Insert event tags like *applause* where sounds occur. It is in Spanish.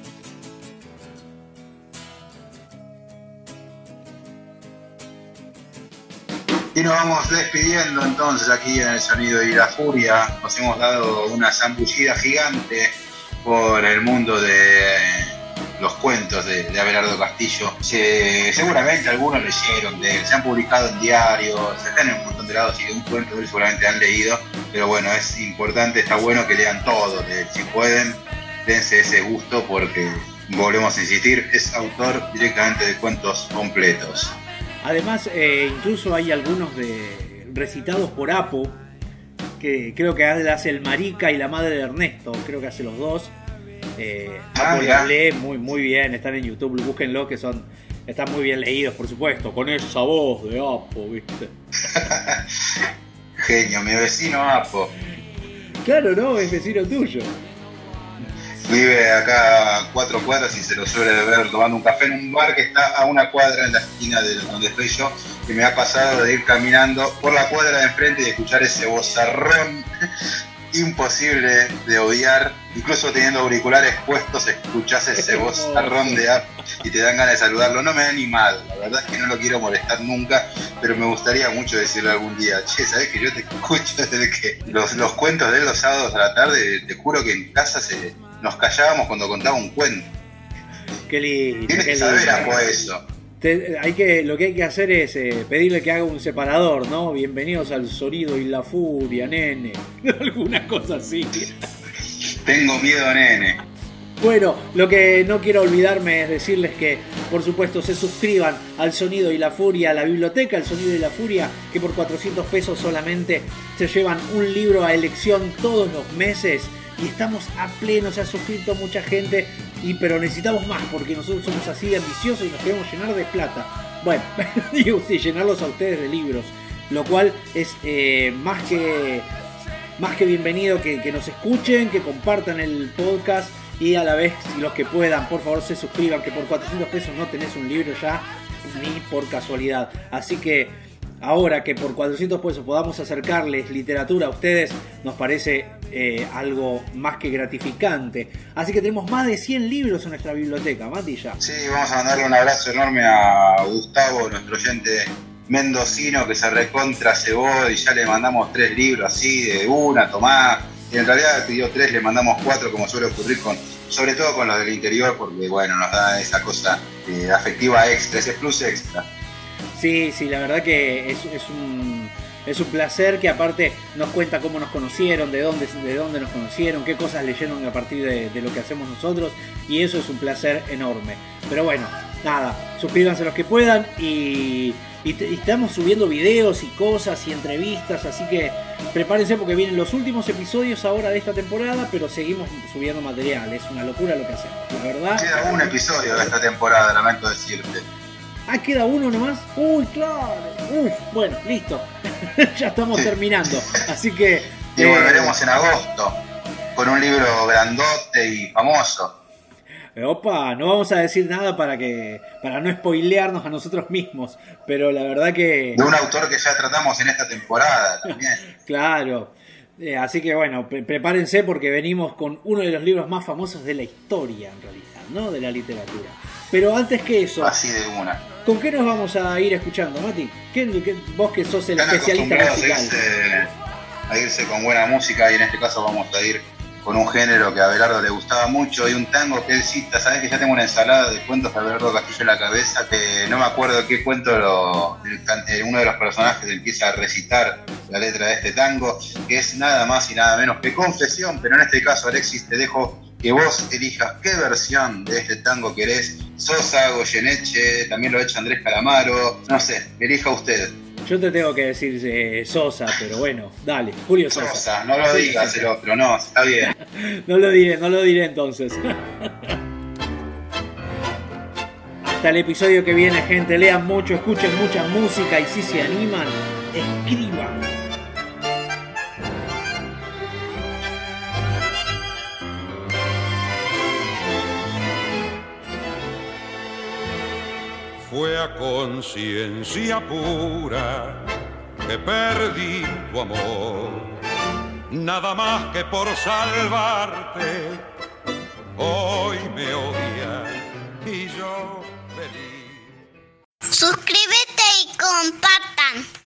Y nos vamos despidiendo entonces aquí en el sonido y la furia. Nos hemos dado una zambullida gigante por el mundo de los cuentos de, de Abelardo Castillo. Se- seguramente algunos leyeron de él, se han publicado en diarios, están en un montón de lados y un cuento de él seguramente han leído. Pero bueno, es importante, está bueno que lean todo de. Si pueden, dense ese gusto porque, volvemos a insistir, es autor directamente de cuentos completos. Además, eh, incluso hay algunos de recitados por Apo, que creo que hace el marica y la madre de Ernesto, creo que hace los dos. Eh, Ah, lee muy, muy bien, están en YouTube, búsquenlo, que son están muy bien leídos, por supuesto, con esa voz de Apo, ¿viste? *laughs* Genio, mi vecino Apo. Claro, ¿no? Es vecino tuyo. Vive acá a cuatro cuadras y se lo suele ver tomando un café en un bar que está a una cuadra en la esquina de donde estoy yo. Y me ha pasado de ir caminando por la cuadra de enfrente y escuchar ese bozarrón *laughs* imposible de odiar. Incluso teniendo auriculares puestos, escuchás ese *laughs* bozarrón de app y te dan ganas de saludarlo. No me he animado, la verdad es que no lo quiero molestar nunca, pero me gustaría mucho decirle algún día, che, ¿sabes que yo te *laughs* escucho desde que los, los cuentos de él los sábados a la tarde? Te juro que en casa se, nos callábamos cuando contaba un cuento. Qué lindo. Tienes qué que saber, lindo. Eso. Te- hay que, lo que hay que hacer es eh, pedirle que haga un separador, ¿no? Bienvenidos al sonido y la furia, nene. *laughs* Alguna cosa así. Tengo miedo, nene. Bueno, lo que no quiero olvidarme es decirles que, por supuesto, se suscriban al Sonido y la Furia, a la biblioteca El Sonido y la Furia, que por 400 pesos solamente se llevan un libro a elección todos los meses. Y estamos a pleno, se ha suscrito mucha gente, y, pero necesitamos más porque nosotros somos así ambiciosos y nos queremos llenar de plata. Bueno, *laughs* digo, sí, llenarlos a ustedes de libros, lo cual es eh, más que más que bienvenido que, que nos escuchen, que compartan el podcast y a la vez, los que puedan, por favor se suscriban, que por 400 pesos no tenés un libro ya, ni por casualidad. Así que ahora que por 400 pesos podamos acercarles literatura a ustedes, nos parece eh, algo más que gratificante. Así que tenemos más de 100 libros en nuestra biblioteca, Mati ya. Sí, vamos a mandarle un abrazo enorme a Gustavo, nuestro oyente mendocino que se recontra cebó y ya le mandamos tres libros así de una, tomá. Y en realidad pidió tres, le mandamos cuatro como suele ocurrir con, sobre todo con los del interior, porque bueno, nos da esa cosa eh, afectiva extra, ese plus extra. Sí, sí, la verdad que es, es un, es un placer que aparte nos cuenta cómo nos conocieron, de dónde, de dónde nos conocieron, qué cosas leyeron a partir de, lo que hacemos nosotros y eso es un placer enorme. Pero bueno, nada, suscríbanse los que puedan y, y estamos subiendo videos y cosas y entrevistas, así que prepárense porque vienen los últimos episodios ahora de esta temporada, pero seguimos subiendo material, es una locura lo que hacemos, la verdad. Queda un episodio de esta temporada, lamento decirte. Ah, queda uno nomás. Uy, claro. Uf, bueno, listo. *laughs* ya estamos terminando. Así que. Y eh, volveremos en agosto con un libro grandote y famoso. Opa, no vamos a decir nada para que. para no spoilearnos a nosotros mismos. Pero la verdad que. De un autor que ya tratamos en esta temporada también. *laughs* Claro. Eh, así que bueno, pre- prepárense porque venimos con uno de los libros más famosos de la historia, en realidad, ¿no? De la literatura. Pero antes que eso, Así de una. ¿Con qué nos vamos a ir escuchando, Mati? ¿Qué, qué- vos que sos el Están especialista acostumbrados a musical. irse, a irse con buena música y en este caso vamos a ir con un género que a Abelardo le gustaba mucho y un tango que él cita. Sabes que ya tengo una ensalada de cuentos de Abelardo Castillo en la cabeza que no me acuerdo qué cuento lo- el eh, uno de los personajes empieza a recitar la letra de este tango, que es nada más y nada menos que confesión, pero en este caso Alexis te dejo que vos elijas qué versión de este tango querés. Sosa, Goyeneche, también lo ha hecho Andrés Calamaro, no sé, elija usted. Yo te tengo que decir eh, Sosa, pero bueno, dale, Julio Sosa. Sosa, no lo digas el otro, no, está bien. *laughs* No lo diré, no lo diré entonces. *laughs* Hasta el episodio que viene, gente. Lean mucho, escuchen mucha música y si se animan, escriban. Fue a conciencia pura que perdí tu amor. Nada más que por salvarte, hoy me odias y yo feliz. Suscríbete y compartan.